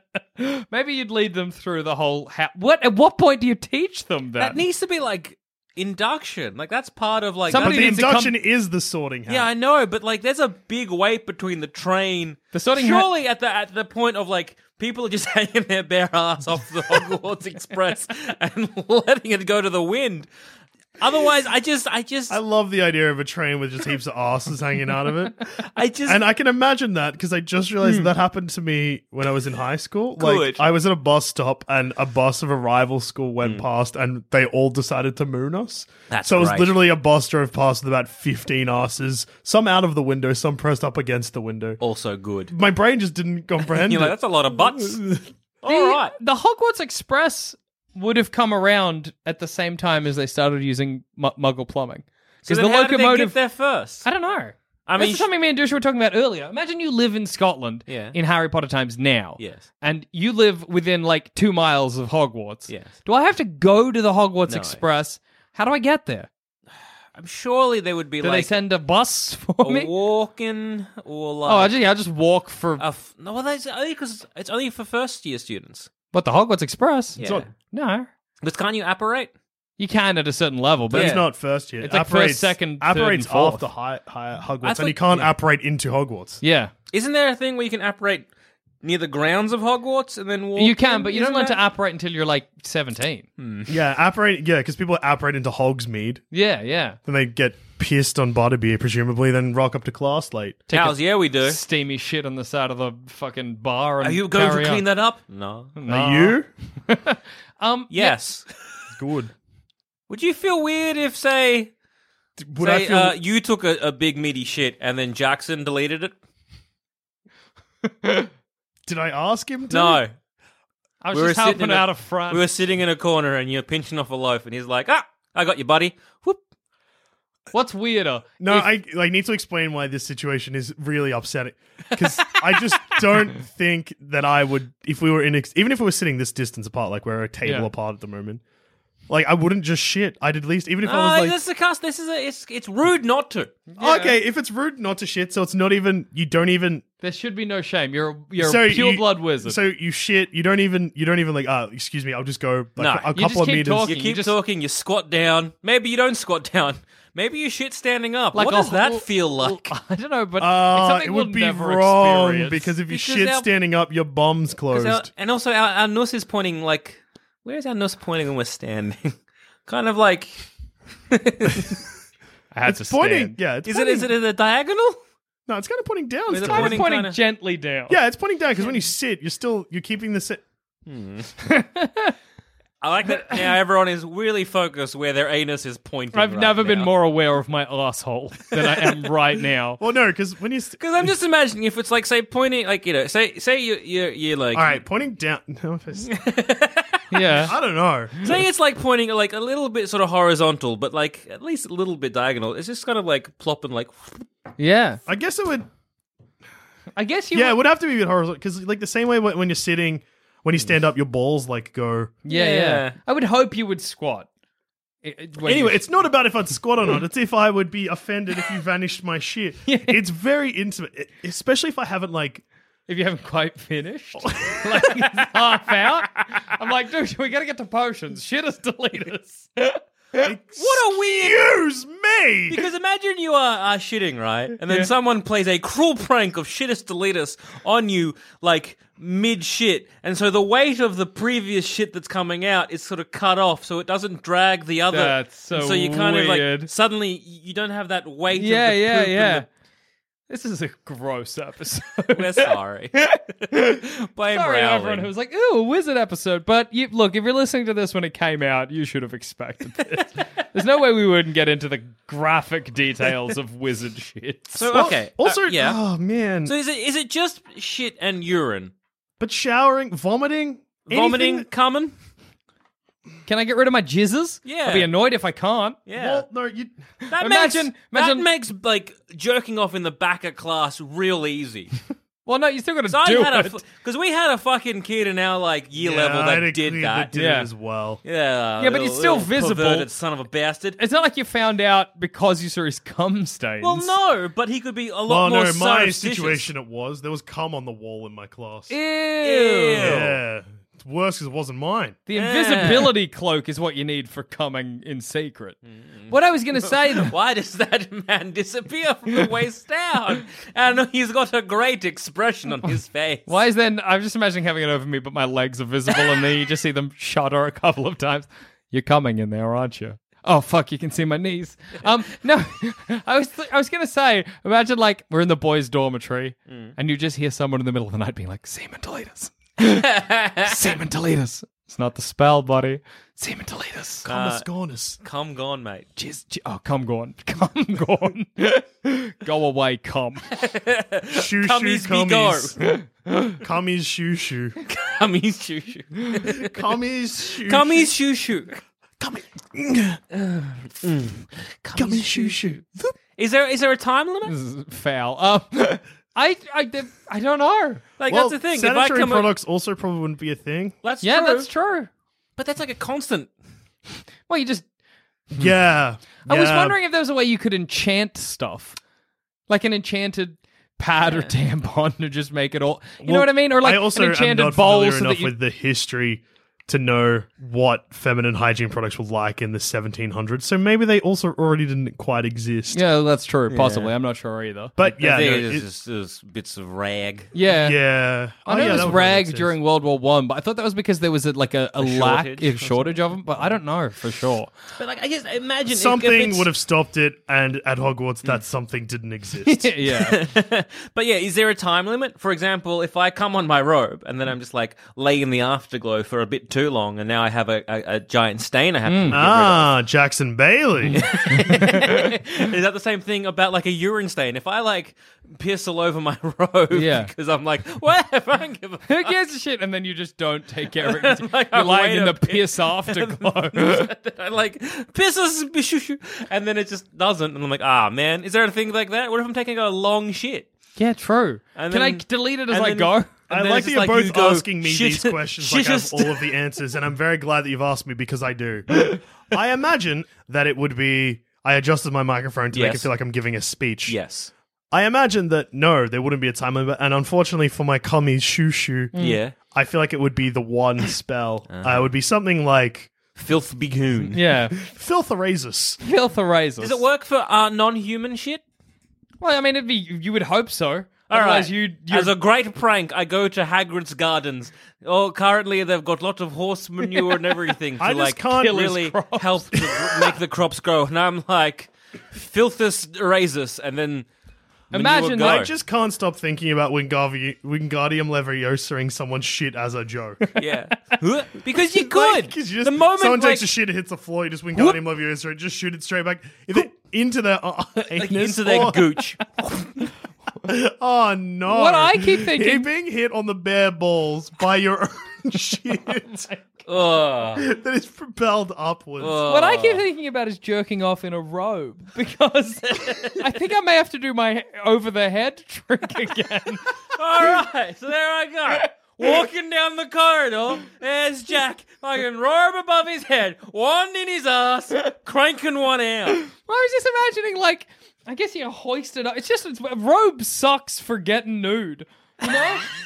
Maybe you'd lead them through the whole. Ha- what? At what point do you teach them That that? needs to be like induction. Like that's part of like. But Somebody that's- needs to the come- induction is the sorting hat. Yeah, I know, but like, there's a big wait between the train. The sorting hat- surely at the at the point of like people are just hanging their bare ass off the Hogwarts Express and letting it go to the wind. Otherwise, I just, I just, I I, love the idea of a train with just heaps of asses hanging out of it. just, And I can imagine that because I just realized that happened to me when I was in high school. Hmm. Good. Like I was at a bus stop and a bus of a rival school went past and they all decided to moon us. Hmm. That's so it was great. literally a bus drove past with about 15 asses, some out of the window, some pressed up against the window. also good. My brain just didn't comprehend You're like, it. that's a lot of butts. the, All right. The Hogwarts Express would have come around at the same time as they started using mu- Muggle plumbing. So Because then the how did they locomotive. get there first? I don't know. I I mean, mean, this is something me and Dusha were talking about earlier. Imagine you live in Scotland Yeah. in Harry Potter times now. Yes. And you live within like two miles of Hogwarts. Yes. Do I have to go to the Hogwarts No. Express? How do I get there? I'm surely they would be Do like they send a bus for a me? walking or like Oh, I just, yeah, I just walk for a f- no. Well, that's only because it's only for first year students. what the Hogwarts Express. Yeah. not- no, But can't you apparate? you can at a certain level, but That's Yeah. not first year. It's like first, second, third, apparates and fourth. after high, high Hogwarts, That's and you like- can't apparate into Hogwarts. yeah, Isn't there a thing where you can apparate near the grounds of Hogwarts and then walk? you can, in? but you don't Isn't learn to that- Hmm. operate until you're like seventeen. Yeah, apparate. Yeah, because people apparate into Hogsmeade, Yeah, yeah. then they get pissed on Butterbeer, presumably, then rock up to class late. Take a How's yeah we do. steamy shit on the side of the fucking bar. And Are you going carry to on. clean that up? No. Ah, Are you? Um, Yes. Good. Would you feel weird if say, Would say I feel? uh, you took a, a big meaty shit and then Jackson deleted it? did I ask him to? No. I was We were just sitting in helping a- out of front. We were sitting in a corner and you're pinching off a loaf and he's like, ah, I got you, buddy. Whoop. What's weirder? No, If- I like need to explain why this situation is really upsetting because I just don't think that I would if we were in ex- even if we were sitting this distance apart, like we're a table Yeah. apart at the moment. Like I wouldn't just shit. I'd at least even if I Ah, was like, this is a cuss. This is a, it's, it's rude not to. okay, if it's rude not to shit, so it's not even you don't even there should be no shame. You're a- you're so a pure you- blood wizard. So you shit. You don't even you don't even like. Uh, excuse me. I'll just go like No, a you couple just of keep meters. talking. You You keep just- talking, you squat down. Maybe you don't squat down. Maybe you shit standing up. like what a does that whole- feel like? I don't know, but it's Uh, something it we'll would be never wrong experience. because if you Because shit our- standing up, your bum's closed. 'Cause our- and also, our, our nose is pointing like. Where is our nose pointing when we're standing? kind of like. I had it's pointing. Yeah, it's Is it, pointing, is it at a diagonal? No, it's kind of pointing down. Is it still. I was Pointing pointing kinda- gently down. Yeah, it's pointing down because when you sit, you're still you're keeping the sit. I like that now everyone is really focused where their anus is pointing. I've right never been now. more aware of my asshole than I am right now. Well, no, because when you Because I'm just imagining if it's like say pointing like you know say say you you you're like all right, pointing down. No, if it's- Yeah. I don't know. say it's like pointing like a little bit sort of horizontal, but like at least a little bit diagonal. It's just kind of like plopping like Yeah. I guess it would. I guess you Yeah, it would- would have to be a bit horizontal because, like, the same way when when you're sitting, when you stand up, your balls like go. yeah, yeah, Yeah. I would hope you would squat. It- it- when Anyway, you- it's not about if I'd squat or not. It's if I would be offended if you vanished my shit. It's very intimate, e- especially if I haven't like. if you haven't quite finished, like it's half out, I'm like, dude, we gotta get to potions. Shit is deleted. what a weird. Excuse me. Because uh, imagine you are, are shitting, right? And then someone plays a cruel prank of shitus deletus on you, like mid shit. And so the weight of the previous shit that's coming out is sort of cut off so it doesn't drag the other. That's so And so you kind of like weird. suddenly you don't have that weight Yeah, of the yeah, poop and yeah. the This is a gross episode. We're sorry. Blame Sorry, to Rowling. everyone who was like, "Ooh, a wizard episode." But you, look, if you're listening to this when it came out, you should have expected this. There's no way we wouldn't get into the graphic details of wizard shit. So okay. uh, Also, yeah. oh man. So is it is it just shit and urine, but showering, vomiting, anything- vomiting, coming? Can I get rid of my jizzes? Yeah. I'll be annoyed if I can't. Yeah. Well, no, you. that imagine- makes, imagine- that makes like jerking off in the back of class real easy. Well, no, you still got to So I do had it. a because we had a fucking kid in our like year level Yeah, I that had a did clean that. did it Yeah. as well. Yeah, yeah, but little- it's still little visible. Perverted son of a bastard. it's not like you found out because you saw his cum stains. well, no, but he could be a Well, lot more. Oh, no, my surreptitious. situation it was there was cum on the wall in my class. Ew. Yeah, it's worse because it wasn't mine. The invisibility cloak is what you need for coming in secret. What I was going to say, though, Why does that man disappear from the waist down? And he's got a great expression on his face. Why is then? I'm just imagining having it over me, but my legs are visible, and then you just see them shudder a couple of times. You're coming in there, aren't you? Oh fuck! You can see my knees. Um, no, I was I was gonna say, imagine like we're in the boys' dormitory, and you just hear someone in the middle of the night being like, "Semen deletus, semen deletus." It's not the spell, buddy. Semen deletus. Uh, Thomas Gornis. Come gone, mate. Jizz, j- oh, come gone, come gone, go away, come. Shoo shoo Cummies be cummies. Cummies shoo shoo. Cummies shoo shoo. Cummies shoo Cummies shoo shoo. Cummies. Cummies shoo shoo. Is there is there a time limit? Mm. This is foul. Um, I I I don't know. Like Well, that's the thing. If I sanitary come products also probably wouldn't be a thing. Up, that's Yeah, true, that's true. But that's like a constant. Well, you just. Hmm. Yeah. I was yeah. wondering if there was a way you could enchant stuff, like an enchanted pad or tampon to just make it all. You know Well, what I mean? Or like I also an am enchanted not bowl familiar so enough that you. with the history to know what feminine hygiene products were like in the 1700s. So maybe they also already didn't quite exist. yeah, that's true. Possibly, I'm not sure either. But yeah, I think no, it's it- just it's bits of rag. yeah. yeah. I Oh, know yeah, it that was would rags make sense. during World War One, but I thought that was because there was a, like a, a, lack shortage if shortage of them. But I don't know for sure. But like I guess imagine if- if, something it's- would have stopped it, and at Hogwarts, that something didn't exist. yeah, But yeah, is there a time limit? For example, if I come on my robe and then I'm just like lay in the afterglow for a bit too long, and now I have a, a, a giant stain I have Hmm. to ah, Jackson Bailey. Is that the same thing about like a urine stain? If I like piss all over my robe Yeah. because I'm like, whatever, I don't give a who gives a shit? And then you just don't take care of it. 'cause Like, You're I lying wait in a the bit. piss afterglow. that I like pisses, and then it just doesn't, and I'm like, ah, man, is there a thing like that? What if I'm taking a long shit? yeah, true. And Can I then- delete it as and I then- go? and I then like it's that just you're you both go, asking me "Shit, these questions like I have shit, all of the answers, and I'm very glad that you've asked me because I do. I imagine that it would be. I adjusted my microphone to make it Yes. feel like I'm giving a speech. Yes. I imagine that no, there wouldn't be a time limit, and unfortunately for my commie shoo shoo, Hmm. Yeah. I feel like it would be the one spell. I would be something like Filth begoon. Yeah, Filtherasus. filth erasers. Does it work for uh, non-human shit? Well, I mean, it'd be you would hope so. All right. Otherwise, you you As a great prank, I go to Hagrid's gardens. Oh, currently they've got lots of horse manure and everything to I just like can't kill his really crops. help to gr- make the crops grow. And I'm like, filthus erasus, and then Imagine go. I just can't stop thinking about Wingardi- Wingardium Leviosaing someone's shit as a joke. Yeah, because you Like, could. 'cause you just- the moment someone like, takes a shit, it hits the floor, you just Wingardium Leviosa, just shoot it straight back If it- into their uh, like, anus into their or- gooch. Oh no! What I keep thinking- You're being hit on the bare balls by your own shit Ugh. that is propelled upwards. What I Oh. keep thinking about is jerking off in a robe because I think I may have to do my over the head trick again. All right, so there I go. Walking down the corridor, there's Jack, fucking robe above his head, wand in his ass, cranking one out. I was just imagining, like, I guess you hoist it up. It's just, it's, a robe sucks for getting nude. You know?